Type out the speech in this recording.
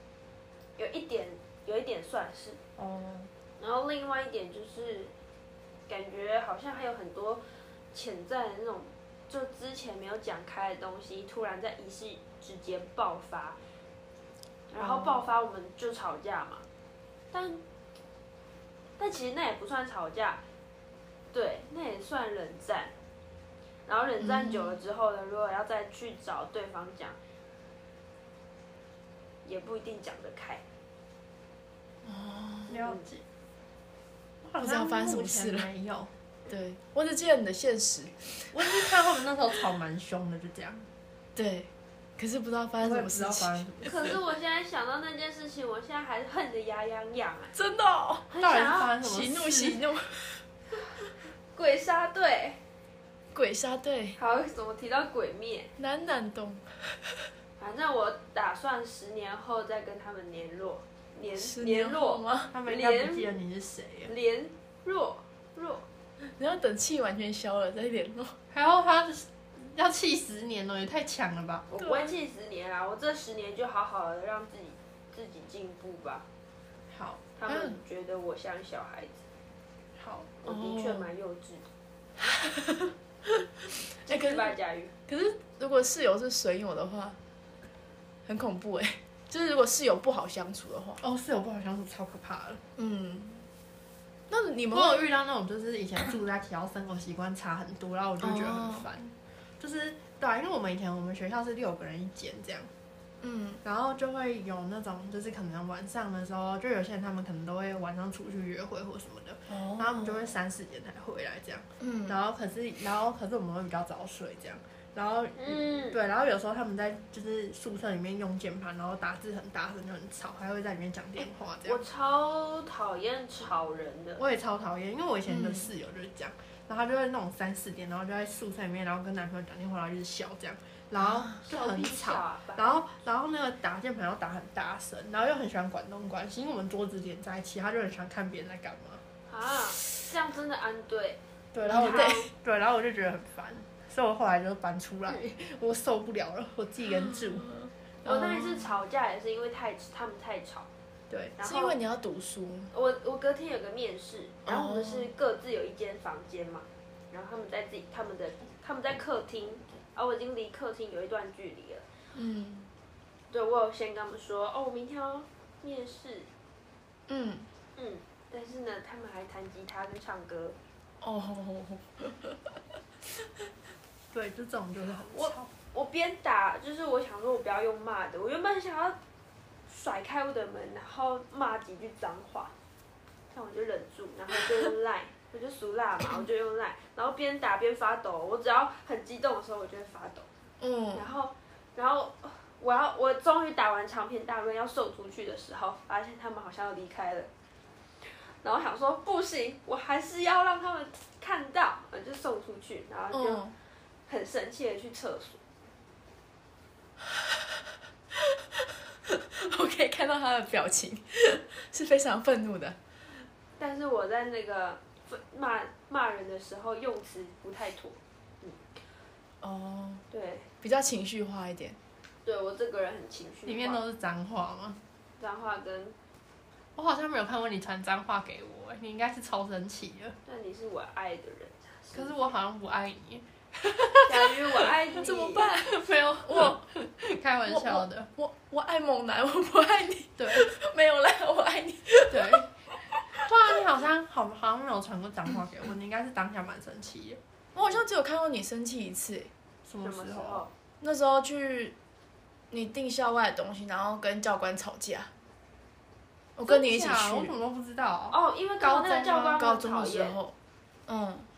有一点有一点算是，哦，然后另外一点就是感觉好像还有很多潜在的那种，就之前没有讲开的东西，突然在一夕之间爆发，然后爆发我们就吵架嘛，但但其实那也不算吵架，对，那也算冷战。然后冷战久了之后呢，如果要再去找对方讲，也不一定讲得开。了解？我不知道发生什么事了没有，对，我只记得你的现实，我只是看他们那时候吵蛮凶的，就这样。对，可是不知道发生什我也么不知事道发生情什。么事可是我现在想到那件事情，我现在还是恨得牙痒痒哎、真的、哦，很到底想是发要生什么喜事？怒喜怒，鬼杀队。鬼杀队，好，怎么提到鬼灭？难难懂，反正我打算十年后再跟他们联络，联十联年后络 吗？他们应该不记得你是谁啊耶。联络络，你要等气完全消了再联络。还要他要气十年哦了，也太强了吧！我啊不会记十年啦，我这十年就好好的让自己自己进步吧。好他们嗯觉得我像小孩子，好，我的确蛮幼稚的。哦 哎、可对吧，是佳宇？可是如果室友是损友的话，很恐怖哎、就是如果室友不好相处的话，哦，室友不好相处超可怕的。嗯，那你们我会有遇到那种就是以前住在提到生活习惯差很多，然后我就觉得很烦。就是对啊，因为我们以前我们学校是六个人一间这样，嗯然后就会有那种就是可能晚上的时候，就有些人他们可能都会晚上出去约会或什么的，哦然后他们就会三四点才回来这样。嗯然后可是然后可是我们会比较早睡这样，然后啊嗯，对，然后有时候他们在就是宿舍里面用键盘，然后打字很大声，就很吵，还会在里面讲电话这我样。超讨厌吵人的。我也超讨厌，因为我以前的嗯室友就是这样，然后他就会那种三四点，然后就在宿舍里面，然后跟男朋友讲电话，然后就是笑这样，然后就小很屁小吵。啊吧然后，然后那个打键盘要打很大声，然后又很喜欢管东管西，因为我们桌子连在一起，他就很喜欢看别人在干嘛。啊，这样真的安对。哦对，然后我就对 对，然后我就觉得很烦，所以我后来就搬出来，我受不了了，我自己一个人住。嗯我那一次吵架哦也是因为太他们太吵，对，然是因为后你要读书，我我隔天有个面试，然后我哦们是各自有一间房间嘛，然后他们在自己他们的他们在客厅，而我已经离客厅有一段距离了，嗯对我有先跟他们说哦，我明天要面试，嗯，嗯，但是呢，他们还弹吉他跟唱歌，哦，对，就这种就是很我吵。我边打就是我想说我不要用骂的，我原本想要甩开我的门，然后骂几句脏话，但我就忍住，然后就用赖，我就俗辣嘛，我就用赖，然后边打边发抖，我只要很激动的时候我就会发抖，嗯然后然后我要我终于打完长篇大论要送出去的时候，发现他们好像要离开了。然后想说不行，我还是要让他们看到，我就送出去，然后就嗯， 很生气的去厕所。我可以看到他的表情 是非常愤怒的，但是我在那个骂骂人的时候用词不太妥，哦，对，比较情绪化一点，对我这个人很情绪化，里面都是脏话吗？脏话跟，我好像没有看过你传脏话给我欸，你应该是超生气的。但你是我爱的人，可是我好像不爱你，假如我爱你怎么？办？ 没 有我开玩笑的。我我爱猛男，我不爱你，对 没有啦，我爱你。 对，哇，你好像好好像没有传过脏话给我，你应该是当下蛮生气的。我好像只有看过你生气一次，什什么么时时候？候？那时候去你订校外的东西，然后跟教官吵架，我跟你一起真假我去怎，么都不知道啊？哦，因为高中那个教官高很中啊讨的时厌。候，嗯，